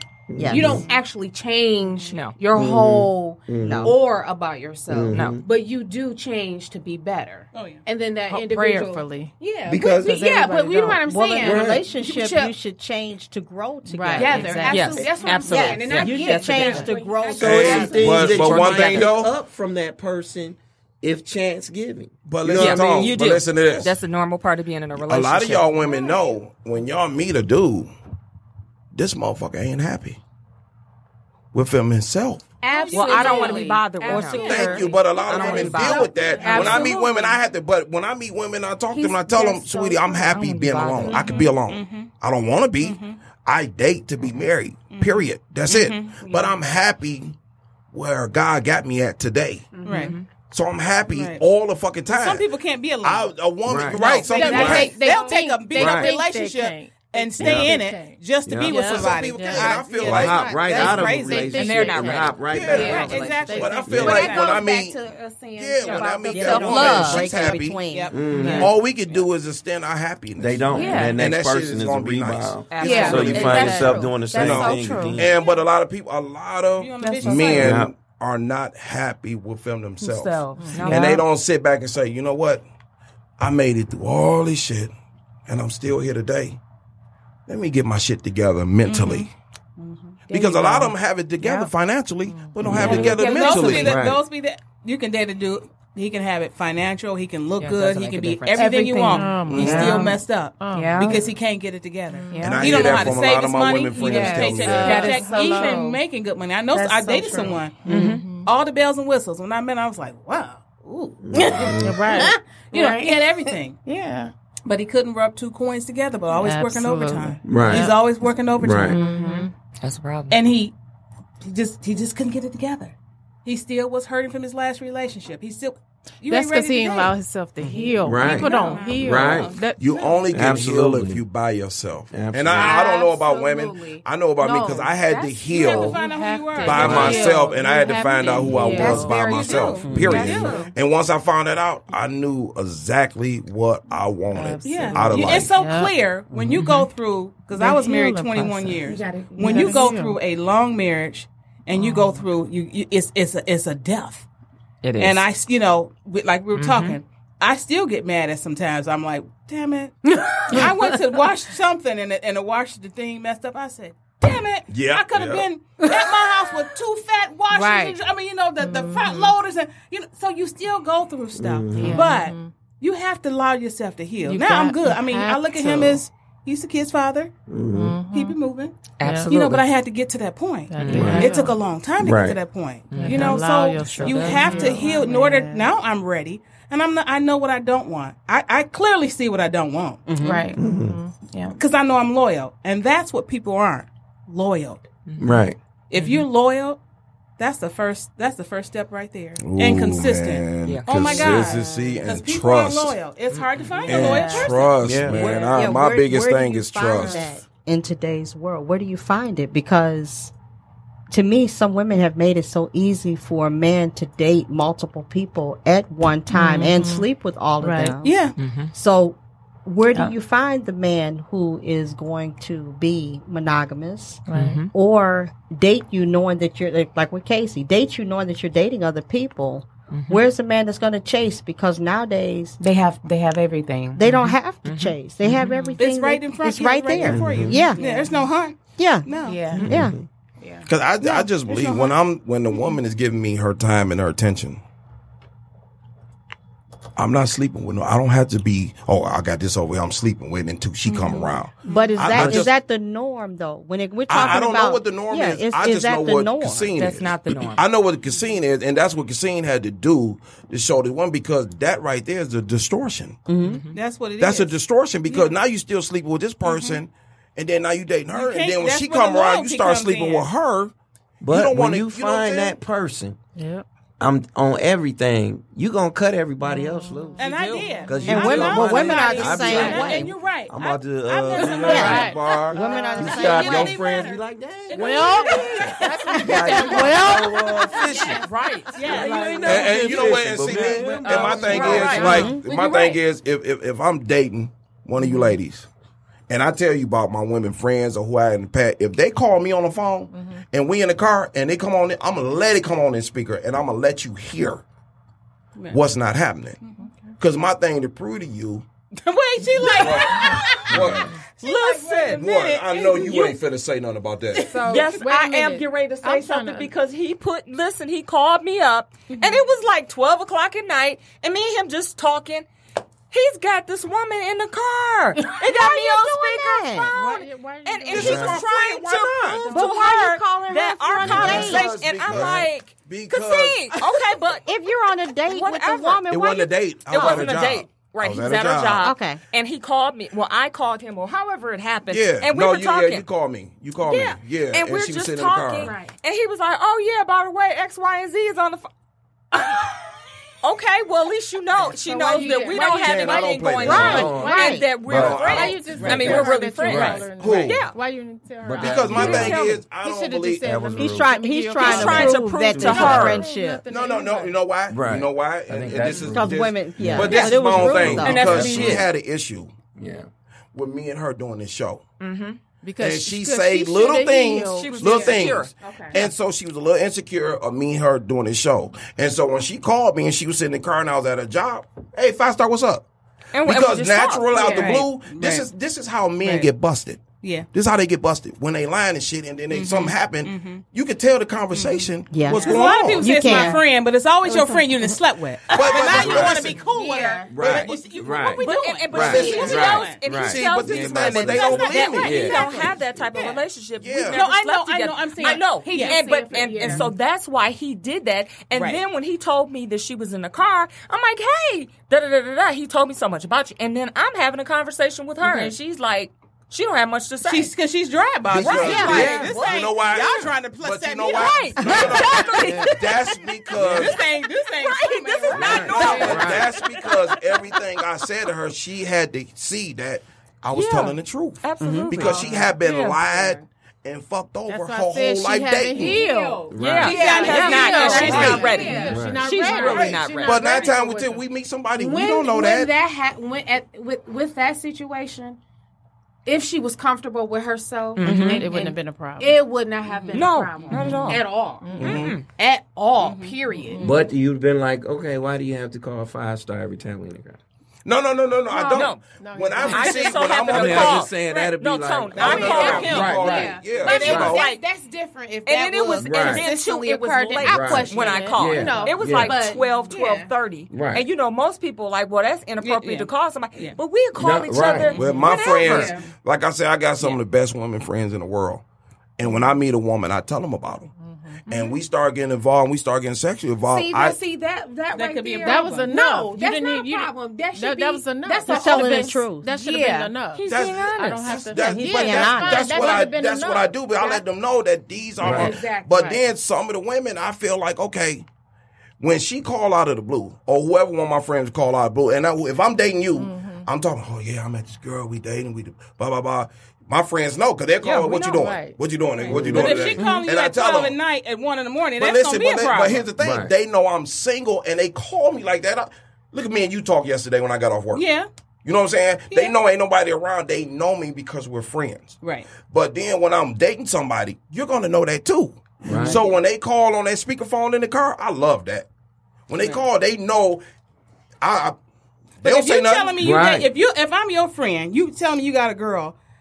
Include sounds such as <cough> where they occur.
Yeah. You don't actually change No. your whole No. or about yourself, No. but you do change to be better. Oh, yeah. and then that Ho- individual, prayerfully. yeah, Because- we, we, yeah, but we know what I'm well, saying. in a relationship, Right. you should change to grow together. Right. together, Exactly. absolutely. Yes. That's what Absolutely. I'm saying, and Yes. I You get should that. change to grow I So get Hey, that. some things but- that but you one might thing pick though- up from that person if chance given. But You know listen, what I mean? Tom, you but do. listen to this. That's a normal part of being in a a relationship. lot of y'all women know when y'all meet a dude, this motherfucker ain't happy with him himself. Absolutely. Well, I don't want to be bothered with Absolutely. him. Thank you, but a lot I of don't women wanna be deal with that. When I meet Absolutely. women, I have to. But when I meet women, I talk to them. I He's- tell them, that's so sweetie, I'm true. I don't happy wanna be being bothered. alone. I could be alone. I don't want to be. I date to be married. Period. That's it. But I'm happy where God got me at today. Right. So I'm happy Mm-hmm. Right. all the fucking time. Some people can't be alone. I, a woman, Right. right? some They- people, they- right. they They'll think- take a big Right. relationship can't. and stay Yeah. in it just to Yeah. be with Yeah. Some somebody. people can't. I feel like- Or hop right that's out of crazy. a relationship. And they're not or ready. Hop right Yeah, back right, out of a relationship. exactly. But I Yeah. feel But like that when I mean, to us saying yeah, when I meet that Self woman, love. she's Breaks in happy. between. Yep. All we can do is extend our happiness. They don't. Yeah. And that And next that shit person is is a gonna be nice. rebound. Yeah. So you That's find true. yourself doing the That's same so thing true. again. And but a lot of people, a lot of You on the bitch men society. Yeah. are not happy within themselves, Themselves. and Uh-huh. they don't sit back and say, "You know what? I made it through all this shit, and I'm still here today. Let me get my shit together mentally." Because a lot of them have it together financially, but don't have it together Yeah, those mentally. be the, Right. those be the, you can date a dude. He can have it financial. He can look Yeah, it good. doesn't He make can a be difference. everything, you Everything. want. Um, He's yeah. Um, Mm. still messed up Yeah. because he can't get it together. And I He hear don't know how that to from a lot save of his my money. He women friends. doesn't tell pay me check that. to That check, is so low. even making good money. I know That's I so dated true. someone. Mm-hmm. All the bells and whistles. When I met, him, I was like, wow, <laughs> ooh, Right. <laughs> you know, he had everything, <laughs> Yeah. but he couldn't rub two coins together. But always Absolutely. working overtime. Right. He's always working overtime, Right. That's a problem. and he, he just he just couldn't get it together. He still was hurting from his last relationship. He still. You That's ain't ready because he to didn't date. allow himself to heal. Right. People don't heal. Right. That- You only can heal Absolutely. if you by yourself. And Absolutely. I, I don't know about women. Absolutely. I know about me No, because I had to that's- You have heal. to find out who you You are. have to by Yeah. myself and I You had to have find to. out who I Yeah. was That's by very myself. true. Period. You do. And once I found that out, I knew exactly what I wanted Yeah. out of You- life. It's so Yep. Mm-hmm. clear when you go through because I The was married healing 21 process. years. You gotta- you when you gotta go heal. through a long marriage and you go through you, you it's it's a, it's a death. it is. And I, s- you know, with, like Mm-hmm. we were talking, I still get mad at sometimes. I'm like, <laughs> damn it. I went to wash something and the, and the wash the thing messed up. I said, damn it. Yeah, I could have yeah. been at my house with two fat washers. Right. And, I mean, you know, the, the Mm-hmm. front loaders. and you know, So you still go through stuff. Mm-hmm. But you have to allow yourself to heal. You now I'm got- good. you I mean, I have look at him to. Mm-hmm. as he's the kid's father. Keep it moving. Absolutely. You know, but I had to get to that point. Right. It took a long time to Right. get to that point. You know, Allow so yourself you to have to heal heal. in order. Now I'm ready, and I'm not, I know what I don't want. I, I clearly see what I don't want because Mm-hmm. Right. Mm-hmm. I know I'm loyal, and that's what people aren't loyal. Right. If you're Mm-hmm. loyal, that's the first. That's the first step right there, and consistent. Man, Yeah. Oh my God. Consistency Because and people aren't trust. loyal. It's hard to find a loyal And person. trust, Yeah. man. Where- I, Yeah, my where- biggest where do thing you is find trust. that in today's world where do you find it because to me some women have made it so easy for a man to date multiple people at one time and sleep with all Right. of them Yeah, so where do you find the man who is going to be monogamous Mm-hmm. or date you knowing that you're like, like with Casey, date you knowing that you're dating other people? Where's the man that's going to chase? Because nowadays They have they have everything. they Mm-hmm. don't have to chase. They have everything. it's right that- in front. It's you, right, there. for you. Yeah. yeah. There's no hunt. Yeah. No. Yeah. Mm-hmm. Yeah. Because I, I just believe when I'm when the woman is giving me her time and her attention, I'm not sleeping with no. I don't have to be. Oh, I got this over here. I'm sleeping with until she come around. But is I- that I is just- that the norm though? When it, we're talking I, I don't about know what the norm yeah, is. Is, I is just that know the what norm? Cassine That's is. <clears throat> not the norm. I know what Cassine is, and that's what Cassine had to do to show the one because that right there is a distortion. That's what it is. That's a distortion because now you still sleeping with this person, and then now you dating her, and can't- then when that's she where the come around, you loyalty start comes sleeping in. with her. But don't when wanna- you you know what I'm find saying? that person, Yep. I'm on everything. You gonna cut everybody else loose. And I did. 'Cause And you women- know well, my women name. are the I be same like, way. And you're right. I'm about to. I've Uh, done you some know, of at that. the bar. Women are the you same stop way. your They friends. matter. You like, dang. Well, well, fishing. right. Yeah, you And, and ain't Yeah, you know what? And but see, man, and uh, my thing right, is right. like Mhm. my thing You're right. is if, if if I'm dating one of you ladies, and I tell you about my women friends or who I had in the past, if they call me on the phone Mm-hmm. and we in the car and they come on, in, I'm gonna let it come on in speaker and I'm gonna let you hear what's not Mm-hmm. happening. Because my thing to prove to <laughs> you, Wait, she like, what, listen. what I know you ain't finna say nothing about that. Oh, Yes, Wait a I am minute. getting ready to say I'm trying something to- because he put, listen, he called me up and Mm-hmm. it was like 12 o'clock at night and me and him just talking. He's got this woman in the car. <laughs> It got me on doing speakerphone. that? and and It's she was her trying friend, to why not? prove But to why you her calling that her our friend? conversation. Because- And I'm because- like, because- Cassine, okay, but <clears throat> <laughs> If you're on a date with a Whatever. woman, It why wasn't you- a date. I it was at wasn't a job. date. I Right, was he's at a job. Okay. And he called me. Well, I called him, or however it happened. Yeah, And we no, were you, talking. yeah, you called me. You called Yeah. me. Yeah, And, we're she was just sitting talking. in the car. And he was like, oh, yeah, by the way, X, Y, and Z is on the phone. <laughs> okay, well at least you know she why knows you that get- we why don't you have get- anything I don't play going that. on, Right, right. and that we're But- Why you friends. just? I mean, tell we're her really that you friends. call her and- Who? Yeah. Why you didn't tell her? But I- Because my You thing tell me. is, I You don't should've believe. just said, That was "Let me He's give trying. you He's a trying, call." to, Trying prove to prove that to they her. have friendship. Nothing No, no, no. anyway. You know why? You Right. know why? And, think and that's this is rude. Because this- women, yeah. But yeah, this it is was my own rude, thing though. And that's because what it she is. had an issue Yeah. with me and her doing this show. Because and she because say she little shoulda things, healed. She was little insecure. things, and so she was a little insecure of me and her doing the show. And so when she called me and she was sitting in the car and I was at her job, hey, five star, what's up? And we- and we because just natural talked. out the Yeah, blue, right, this right. is this is how men Right. get busted. Yeah. Mm-hmm. this is how they get busted when they lying and shit, and then they, something happened. You can tell the conversation Yeah. what's Yeah. A going lot of on. people say Oh, You it's my can. friend, but it's always your friend you done slept <laughs> with. but, but- Now but you want to be listen. cool with her. Right. What Right. we doing? And, but Right. if she Right. tells, if Right. she See, tells but this these is my- women, but they that's don't not that believe right. me. You Yeah. don't have that type of relationship. Yeah. We've never No, I slept know, I know, together. I'm saying- I know. He just and, but, said for- and, and yeah. so that's why he did that. And Right. then when he told me that she was in the car, I'm like, hey, da da da da da. He told me so much about you. And then I'm having a conversation with her, and she's like, she don't have much to say. Mm-hmm. She's because she's dry about Because- right. yeah. Like, Yeah. this Well, you ain't- know why? Y'all trying to plus But set you know <laughs> me why? right. No, no, no. Exactly. That's because <laughs> This ain't <laughs> this ain't Right. This is not No, normal. but that's because everything I said to her, she had to see that I was Yeah. telling the truth. Absolutely. Mm-hmm. Because she had been Yeah. lied and fucked over That's why her I whole said she life haven't dating. healed. Yeah, She's not- Yeah. she's not- Yeah. she's Right. not ready. Yeah, She's not She's ready. really not She's ready. But nine ready times for with ten, it. we meet somebody when, we don't know when that. that, ha- when at, with with that situation, if she was comfortable with herself, It wouldn't have been a problem. It would not have been No, a problem. not at all. At all. At all. Period. But you've been like, okay, why do you have to call five star every time we in the car? No, no, no, no, no. I don't. When I'm I received, just so when I'm happened on to the call. I'm call. just saying Right. that'd be no, like- Tony, No, I no, no, called no, him. you called Right. him. Yeah, But you it was know. like- That's different if that and then it was, would and then too, consistently it was occurred, then late I question when I it. called. You know, It was Yeah. like but- 12, yeah. 12, Right. And you know, most people like, well, that's inappropriate Yeah. to call somebody. Yeah. But we call Yeah, each right. other. Well, my whatever. friends, like I said, I got some of the best women friends in the world. And when I meet a woman, I tell them about them. And we start getting involved. We start getting sexually involved. See, I, that, see that that, right could be a there- That was enough. No, You that's didn't not need- you a didn't- problem. That should That, be that was enough. That's That a should've whole telling the been- truth. That should have Yeah. been enough. He's That's- being I honest. don't have to. That's, yeah, but that's, fine. that's, That what I would've been that's what enough. I do. But I let them know that these are. Right. Exactly. But Right. then some of the women, I feel like okay, when she call out of the blue, or whoever one of my friends call out of the blue, and I, if I'm dating you, Mm-hmm. I'm talking. Oh yeah, I met this girl. We dating. We do- blah blah blah. My friends know because they call. her, we what, you know, doing? right. What you doing? nigga? What you doing? But if today?" she calling you And I at tell twelve at them, night at one in the morning, But that's listen, but, gonna be they- a but problem. here's the thing: Right. they know I'm single, and they call me like that. I, look at me and you talk yesterday when I got off work. yeah, You know what I'm saying? They Yeah. know ain't nobody around. They know me because we're friends. right. But then when I'm dating somebody, you're gonna know that too. Right. So when they call on that speakerphone in the car, I love that. When they call, they know. I, I they don't If say you nothing. telling me you Right. date- if you if I'm your friend, you tell me you got a girl,